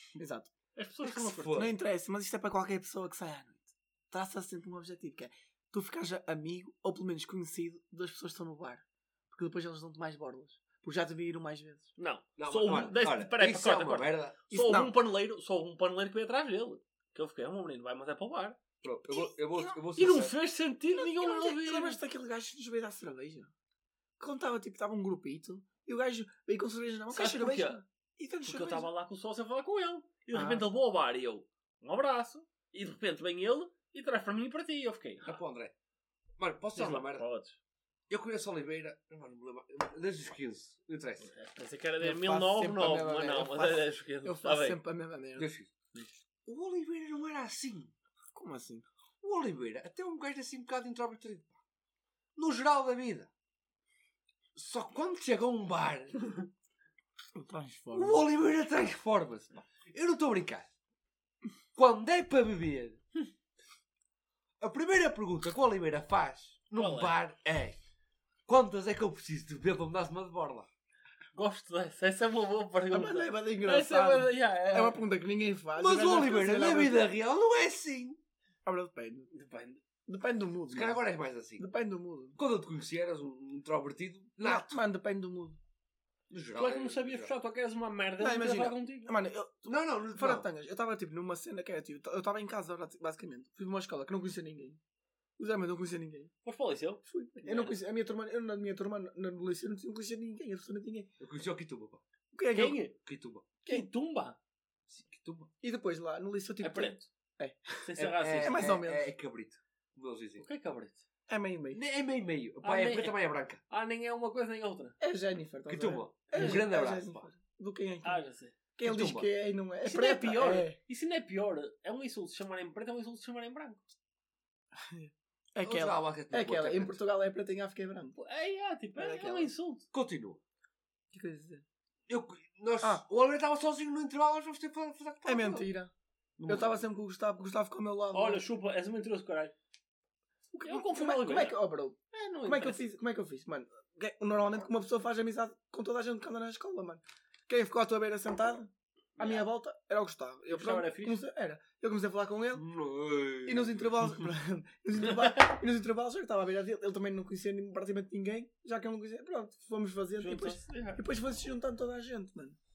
Exato. As É pessoas Que estão a se curtir. foda. Não interessa, mas isto é para qualquer pessoa que sai à noite. Traça sempre um objetivo, que é tu ficares amigo, ou pelo menos conhecido, das pessoas que estão no bar. Porque depois eles dão-te mais borlas. Porque já te viram mais vezes. Não, Não, só mas, um. olha, desse- olha, Peraí, isso é corta, uma corta. merda. Isso Só houve não. um paneleiro, só houve um paneleiro que veio atrás dele. Que eu fiquei, ah, meu menino, vai-me até para o bar. Pronto, eu vou, eu vou, eu vou ser E não é- sincero. fez sentido Eu nenhum não ele sei, Lembras-te vir. daquele gajo que nos veio dar cerveja? Quando estava tipo, estava um grupito, e o gajo veio com cerveja na mão, quer Sabes porquê? cerveja? E deu-nos Porque eu cerveja. estava lá com o sócio a falar com ele. E de Ah. repente ele vou ao bar e eu, um abraço. E de repente vem ele e traz para mim e para ti. E eu fiquei, Ah, pô, André. Mano, posso dizer diz uma lá, merda? podes. Eu conheço a Oliveira. Não, mano, me lembro- Desde os 15. Não interessa. Pensei que era de Eu faço 1909, sempre a mesma mas não, merda. Eu mas era faço- 10 Eu segundos. Está faço bem. sempre a mesma merda. Desde os 15. O Oliveira não era assim. Como assim? O Oliveira até é um gajo assim um bocado introvertido. pá. No geral da vida. Só que quando chega a um bar, Eu transformo. o Oliveira transforma-se. pá. Eu não estou a brincar. Quando é para beber, a primeira pergunta que o Oliveira faz num Qual é? bar é Quantas é que eu preciso de beber para me dar uma de borla? Gosto dessa, essa é uma boa pergunta. Ah, mas não é bada essa é engraçada. uma, yeah, é, É uma pergunta que ninguém faz. Mas gajo o vai Oliveira fazer na obra- vida real não é assim. Obra depende. Depende. Depende do mundo. Se calhar mano. agora és mais assim. Depende do mundo. Quando eu te conheci eras um introvertido nato. Mano, depende do mundo. No geral. Tu é que não eras- sabias no fechar, tu é que eras uma merda. Não, Não, imagina. imagina. Contigo. Mano, eu, geral. Não, não, não. fora de não. tangas, eu estava tipo numa cena que era tipo, eu estava em casa basicamente. Fui para uma escola que não conhecia ninguém. O Zé, mas não conhecia ninguém. Mas falei isso, eu? Fui. Eu não conhecia, a minha turma, eu na minha turma, na na adolescência, eu não conhecia ninguém, absolutamente ninguém. Eu conheci o Kituba, pá. O que é que eu- Quem? Kituba. Quem? Tumba? Sim, Kituba. E depois lá, no liceu, tipo. é preto. É. Sem ser racista. é mais ou menos. É, é cabrito, como eles dizem. O que é cabrito? É meio meio. É meio meio. Ah, Pá, é meio- preta, mãe é branca. Ah, nem é uma coisa nem outra. É Jennifer, estás a ver? Kituba. É Um Je- grande é abraço, Jennifer. pá. Do quem é que? Ah, já sei. quem ele diz Kituba. que é e não é? É Isso não é preta, pior. É, Isso não é pior. É um insulto chamarem preto, é um insulto chamarem branco. é Vamos jogar aquela. ao basquete no É Porto, aquela. é Em preto. Portugal é preta, em África é branco. É, é, tipo, É é, é daquela. um insulto. Continua. O que é que eu ia dizer? Eu, nós, Ah. O Oliveira estava sozinho no intervalo, nós vamos ter que fazer fazer- É mentira. Não Eu vou- estava sempre com o Gustavo, o Gustavo ficou ao meu lado. Olha, chupa, és um mentiroso, caralho. O que- eu confio como é- na Como é Oliveira. que, oh bro, É, não como é que eu interessa. fiz? Como é que eu fiz? Mano, Quem- Normalmente que uma pessoa faz amizade com toda a gente que anda na escola, mano. Quem ficou à tua beira sentado, à minha volta, era o Gustavo. Eu, Gustavo pronto, era fixe? comecei- era. Eu comecei a falar com ele Não. é e nos intervalos. nos intervalos e nos intervalos eu estava à beira dele. Ele também não conhecia nem- praticamente ninguém, já que eu não conhecia. Pronto, fomos fazendo. E depois, Juntam-se. Yeah. e depois foi-se juntando toda a gente, mano.